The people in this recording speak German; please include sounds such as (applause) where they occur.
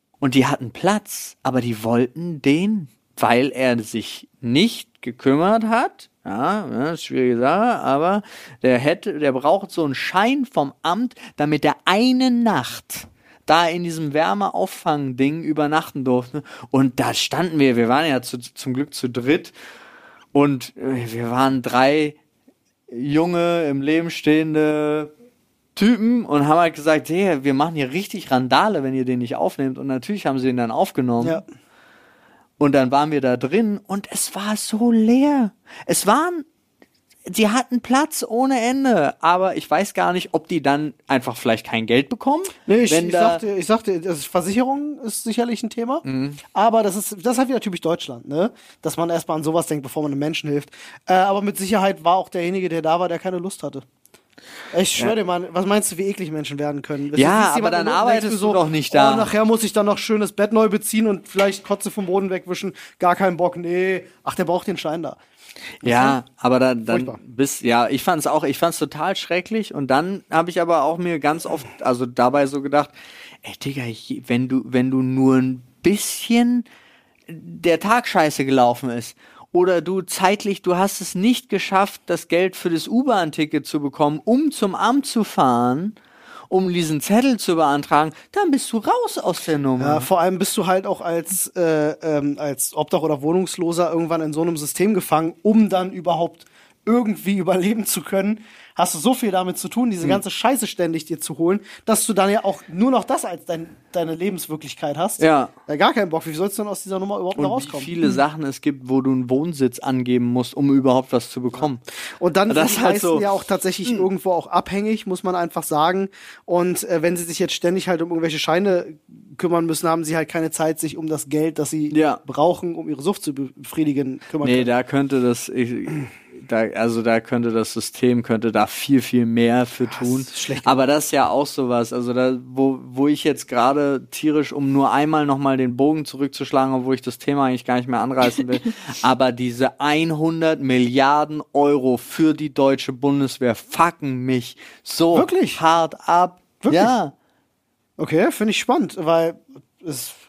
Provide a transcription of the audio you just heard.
und die hatten Platz, aber die wollten den, weil er sich nicht gekümmert hat. Ja, ja ist schwierige Sache, aber der hätte, der braucht so einen Schein vom Amt, damit er eine Nacht da in diesem Wärmeauffang-Ding übernachten durfte. Und da standen wir, wir waren ja zu, zum Glück zu dritt und äh, wir waren drei junge, im Leben stehende Typen und haben halt gesagt, hey, wir machen hier richtig Randale, wenn ihr den nicht aufnehmt. Und natürlich haben sie ihn dann aufgenommen. Ja. Und dann waren wir da drin und es war so leer. Es waren, sie hatten Platz ohne Ende. Aber ich weiß gar nicht, ob die dann einfach vielleicht kein Geld bekommen. Nee, ich, wenn ich, da- sagte, ich sagte, das ist- Versicherung ist sicherlich ein Thema, Mhm. aber das ist, das ist halt wieder typisch Deutschland, ne? Dass man erstmal an sowas denkt, bevor man einem Menschen hilft. Äh, aber mit Sicherheit war auch derjenige, der da war, der keine Lust hatte. Ich schwöre dir, Mann, was meinst du, wie eklig Menschen werden können? Ja, Du siehst aber jemanden dann und denkst arbeitest mir du doch nicht da. Oh, nachher muss ich dann noch schönes Bett neu beziehen und vielleicht Kotze vom Boden wegwischen. Gar keinen Bock, nee. Ach, der braucht den Schein da. Ja, aber da, dann Furchtbar. bis ja, ich fand's auch, ich fand's total schrecklich und dann habe ich aber auch mir ganz oft, also dabei so gedacht, ey Digga, ich, wenn du wenn du nur ein bisschen der Tag scheiße gelaufen ist oder du zeitlich, du hast es nicht geschafft, das Geld für das U-Bahn-Ticket zu bekommen, um zum Amt zu fahren, um diesen Zettel zu beantragen, dann bist du raus aus der Nummer. Ja, vor allem bist du halt auch als, äh, ähm, als Obdach- oder Wohnungsloser irgendwann in so einem System gefangen, um dann überhaupt irgendwie überleben zu können. Hast du so viel damit zu tun, Mhm. diese ganze Scheiße ständig dir zu holen, dass du dann ja auch nur noch das als dein, deine Lebenswirklichkeit hast. Ja. ja. Gar keinen Bock. Wie sollst du denn aus dieser Nummer überhaupt noch und wie rauskommen? Mhm. viele Sachen es gibt, wo du einen Wohnsitz angeben musst, um überhaupt was zu bekommen. Und dann Das sind ist die halt meisten so. ja auch tatsächlich irgendwo auch abhängig, muss man einfach sagen. Und äh, wenn sie sich jetzt ständig halt um irgendwelche Scheine kümmern müssen, haben sie halt keine Zeit, sich um das Geld, das sie Ja. brauchen, um ihre Sucht zu befriedigen, kümmern. Nee, Nee, da könnte das, ich, da, also da könnte das System könnte da viel viel mehr für tun. ist schlecht. Aber das ist ja auch sowas, also da, wo wo ich jetzt gerade tierisch, um nur einmal noch mal den Bogen zurückzuschlagen, obwohl ich das Thema eigentlich gar nicht mehr (laughs) anreißen will, aber diese 100 Milliarden Euro für die deutsche Bundeswehr fucken mich so Wirklich? hart ab. Wirklich? Ja. okay, finde ich spannend, weil es